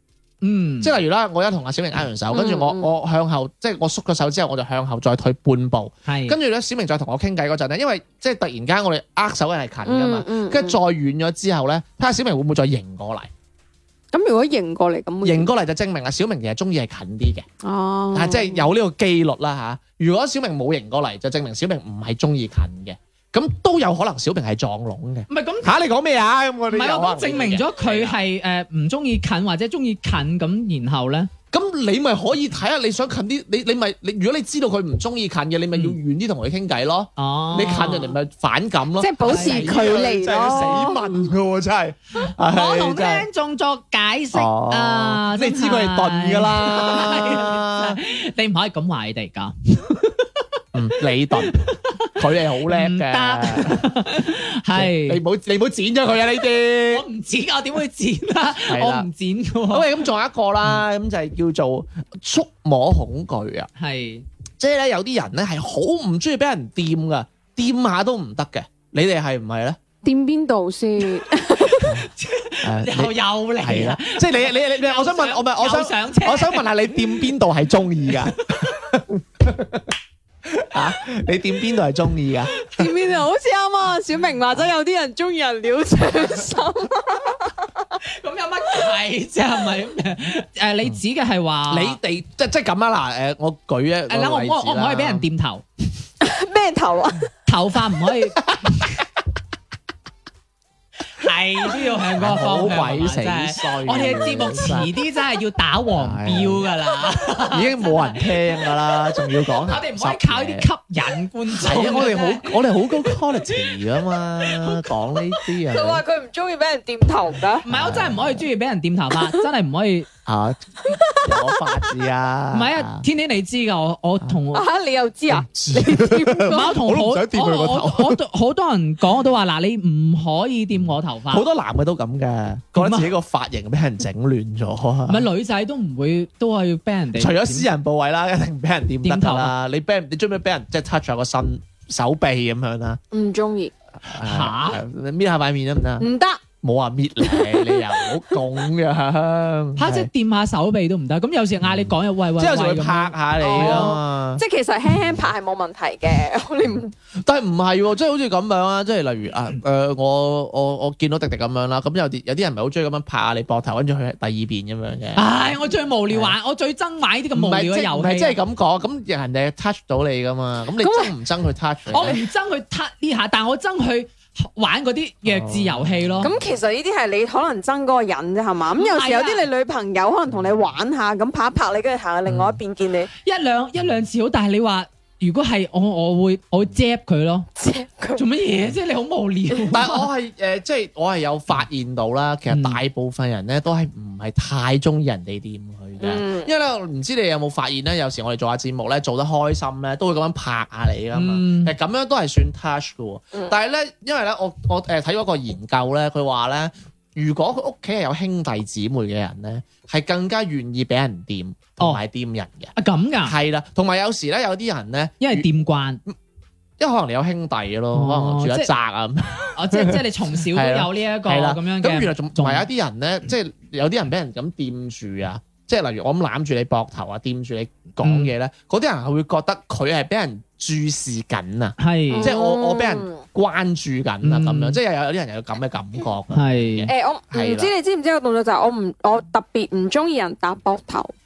嗯，即係例如啦，我而家同阿小明握完手，跟住我嗯嗯我向後，即係我縮咗手之後，我就向後再退半步，嗯係跟住咧小明再同我傾偈嗰陣咧，因為即係突然間我哋握手嘅係近㗎嘛。嗯跟住再遠咗之後咧，睇下小明會唔會再迎過嚟？咁如果迎過嚟咁會迎過嚟就證明啊，小明其實中意係近啲嘅，哦，但係即係有呢個機率啦吓。如果小明冇迎過嚟，就證明小明唔係中意近嘅，咁都有可能小明係撞聾嘅。唔係咁？吓、你講咩啊？咁我唔哋係有我啊咁證明咗佢。係誒唔中意近或者中意近咁，然後咧咁你咪可以睇下你想近啲，你你咪你，如果你知道佢唔中意近嘅，你咪要遠啲同佢傾偈咯。哦，你近人哋咪反感咯。啊即係保持距離真係要死咯。問嘅喎，真係。 我同唉真係哦聽眾作解釋啊！你知佢係鈍 噶，啦，你唔可以咁話你哋噶。嗯，你鈍，佢係好叻唔嘅，得你係唔好你唔好剪咗佢啊呢我啲。唔剪，我點會剪啊？ 係啦我唔剪嘅好喎。喂，咁仲有一個啦，咁就係叫做觸摸恐懼啊，係即係咧有啲人咧係好唔中意俾人掂噶，掂下都唔得嘅，你哋係唔係咧？掂邊度 先？ 誒又你又係嚟啦啦！，即係你你你你，我想問，我咪我想啊又上車我想問下你掂邊度係中 意噶？啊，你掂邊度係中意噶？掂邊度？好似啱啊！小明話齋有啲人中意人撩上心。咁有乜計啫？係咪 誒？你指嘅係話你哋即即係咁啊嗱，誒，我舉一誒嗱，個啊我例我子我唔可以俾人啦掂頭， 咩頭啊？頭髮唔可以。係都要向嗰個方向好啊鬼死真係衰啊。我哋嘅節目遲啲真係要打黃標噶啦，已經冇人聽㗎啦，仲要講 我哋唔鹹濕嘢可以靠呢啲吸引 觀係啊眾。我哋好我哋好高 quality 㗎嘛，講呢啲佢話啊佢唔中意俾人掂頭噶。 唔係，我真係唔可以中意俾人掂 頭髮，真係唔可以。唔啊，我法治啊，係啊，天天你知噶，我我 同唔啊！你又知啊？嗯 係我同我都唔好想掂佢個頭我我我好多人講我都話嗱，你唔可以掂我頭好髮。多男嘅都咁嘅，覺得自己個髮型俾人整亂咗啊唔係啊。女仔都唔會都係要俾人哋除咗私人部位啦，一定唔俾人掂得㗎啊啦。你俾人你最尾俾人即係 touch 下個身手臂咁樣啦，唔中意，嚇嗯你搣下塊面得唔得？唔得。冇話搣你，你又唔好咁樣。 嚇，即係掂下手臂都唔得。咁有時嗌你講嘢，喂喂，嗯即係有時會喂咁拍下你啊嘛，即係其實輕輕拍係冇問題嘅，你唔但係唔係喎，即係好似咁樣啊，即係例如啊，誒、我我我見到迪迪咁樣啦，咁有啲有啲人咪好中意咁樣拍下你膊頭，跟住去第二邊咁樣嘅。唉，我最無聊玩，我最憎玩呢啲咁無唔係即聊係唔嘅係遊即係戲。啊咁講，咁人哋 touch 到你噶嘛，咁你咁憎唔憎佢 touch 你啊我唔咧？憎佢 touch 呢下，但我憎佢玩嗰啲弱智哦遊戲咯。咁其實呢啲係你可能憎嗰個人啫，係嘛？咁有時有唔係啊啲你女朋友可能同你玩下，咁拍一拍你，跟住行去另外一邊見你，一兩一兩次好，但係你話如果係我，我會我會 jab 佢咯，做乜嘢？即係你好無 聊。但係我 係誒，即係我係有發現到啦。其實嗯大部分人咧都係唔係太中意人哋掂佢嘅， 嗯因為咧我唔知你有冇發現咧，有時我哋做下節目咧，做得開心咧，都會咁樣拍下你噶嘛。嗯其實咁樣都係算 touch 嘅喎。嗯但係咧，因為咧，我我誒睇過一個研究咧，佢話咧，如果佢屋企係有兄弟姊妹嘅人咧，係更加願意俾人掂同埋掂人嘅。啊咁㗎，係啦，同埋有時咧，有啲人咧，因為掂慣，因為可能你有兄弟咯，可哦能住即一係宅啊咁。哦，即係即係你從小係都有啦呢一個係啦，咁樣咁原嘅。來仲仲嗯仲有一啲人咧，即係有啲人俾人咁掂住啊，即係例如我咁攬住你膊頭啊，掂住你講嘢嗯咧，嗰啲、人係會覺得佢係俾人注視緊啊，係即係我我俾人關注緊啊咁樣，嗯即係有有啲人有咁嘅感覺啊。係誒，我唔係啦知你知唔知個動作就係我唔我特別唔中意人搭膊頭，